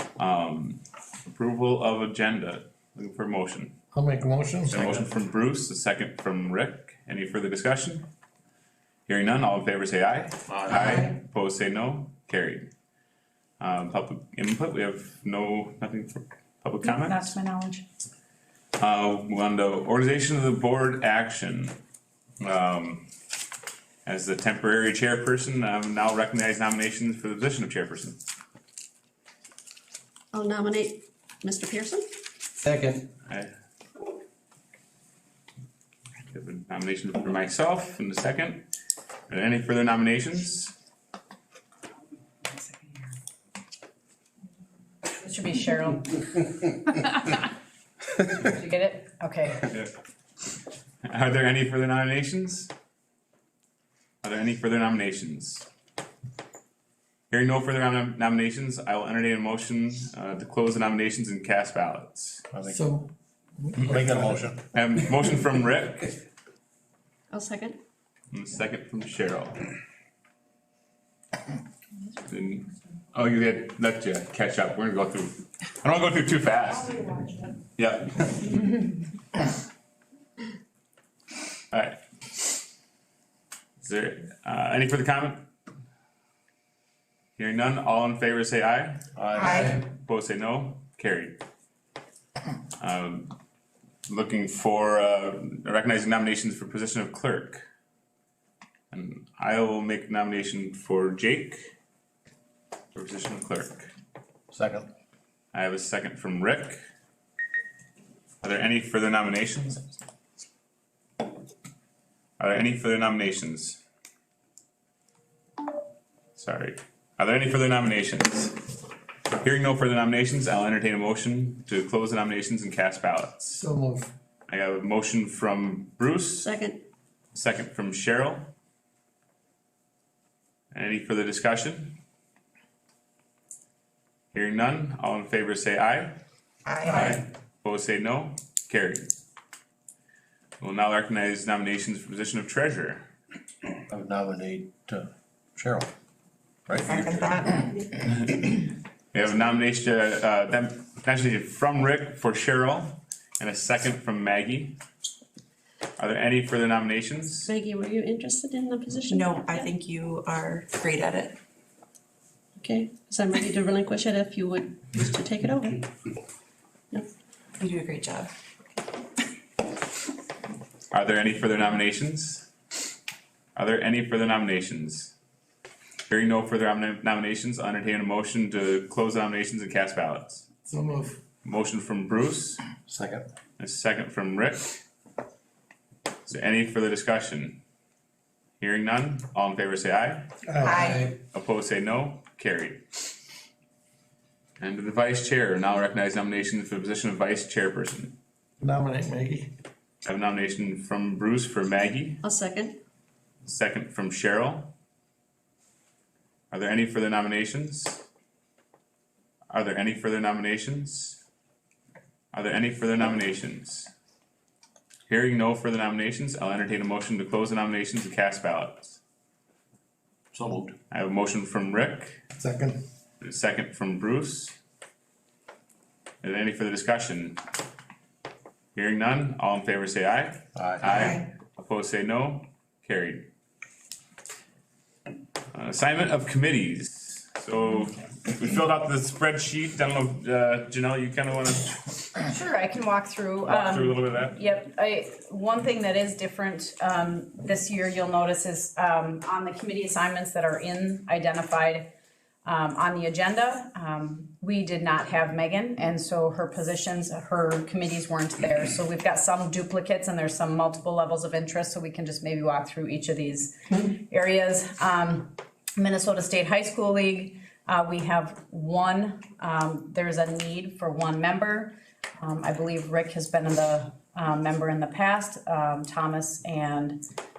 Um, approval of agenda, looking for a motion. I'll make a motion. A motion from Bruce, a second from Rick, any further discussion? Hearing none, all in favor say aye. Aye. Opposed say no, carried. Um, public input, we have no, nothing for public comment? Not to my knowledge. Uh, move on to organization of the board action. Um, as the temporary chairperson, I'm now recognize nominations for the position of chairperson. I'll nominate Mr. Pearson. Second. I Have a nomination for myself in a second. Are there any further nominations? It should be Cheryl. Did you get it? Okay. Are there any further nominations? Are there any further nominations? Hearing no further nom- nominations, I will entertain a motion uh, to close the nominations and cast ballots. So, Make that motion. I have a motion from Rick I'll second. and a second from Cheryl. And- oh, you had let you catch up. We're gonna go through. I don't wanna go through too fast. Yep. All right. Is there uh, any further comment? Hearing none. All in favor, say aye. Aye. Opposed, say no. Carried. Um, looking for, uh, recognizing nominations for position of clerk. And I will make nomination for Jake for position of clerk. Second. I have a second from Rick. Are there any further nominations? Are there any further nominations? Sorry. Are there any further nominations? Hearing no further nominations, I'll entertain a motion to close the nominations and cast ballots. so move. I have a motion from Bruce, Second. second from Cheryl. Any further discussion? Hearing none, all in favor say aye. Aye. Opposed say no, carried. We'll now recognize nominations for position of treasurer. I would nominate uh, Cheryl. Right? We have a nomination, uh, them- actually from Rick for Cheryl and a second from Maggie. Are there any further nominations? Maggie, were you interested in the position? No, I Yeah. think you are great at it. Okay, so I'm ready to relinquish it if you would wish to take it over. You do a great job. Are there any further nominations? Are there any further nominations? Hearing no further nom- nominations, I'll entertain a motion to close nominations and cast ballots. So move. Motion from Bruce. Second. A second from Rick. Is there any further discussion? Hearing none, all in favor say aye, Aye. opposed say no, carried. And to the vice chair, now recognize nomination for the position of vice chairperson. Nominate Maggie. I have a nomination from Bruce for Maggie, I'll second. second from Cheryl. Are there any further nominations? Are there any further nominations? Are there any further nominations? Hearing no further nominations, I'll entertain a motion to close the nominations and cast ballots. So moved. I have a motion from Rick, Second. and a second from Bruce. Is there any further discussion? Hearing none, all in favor say aye. Aye. Aye. Opposed say no, carried. Uh, Assignment of committees, so we filled out the spreadsheet, I don't know, uh, Janelle, you kinda wanna Sure, I can walk through. walk through a Um, little bit of that? Yep, I, one thing that is different, um, this year you'll notice is, um, on the committee assignments that are in identified, um, on the agenda, um, we did not have Megan, and so her positions, her committees weren't there. So we've got some duplicates and there's some multiple levels of interest, so we can just maybe walk through each of these areas. Um, Minnesota State High School League, uh, we have one, um, there's a need for one member. Um, I believe Rick has been the, um, member in the past, um, Thomas and,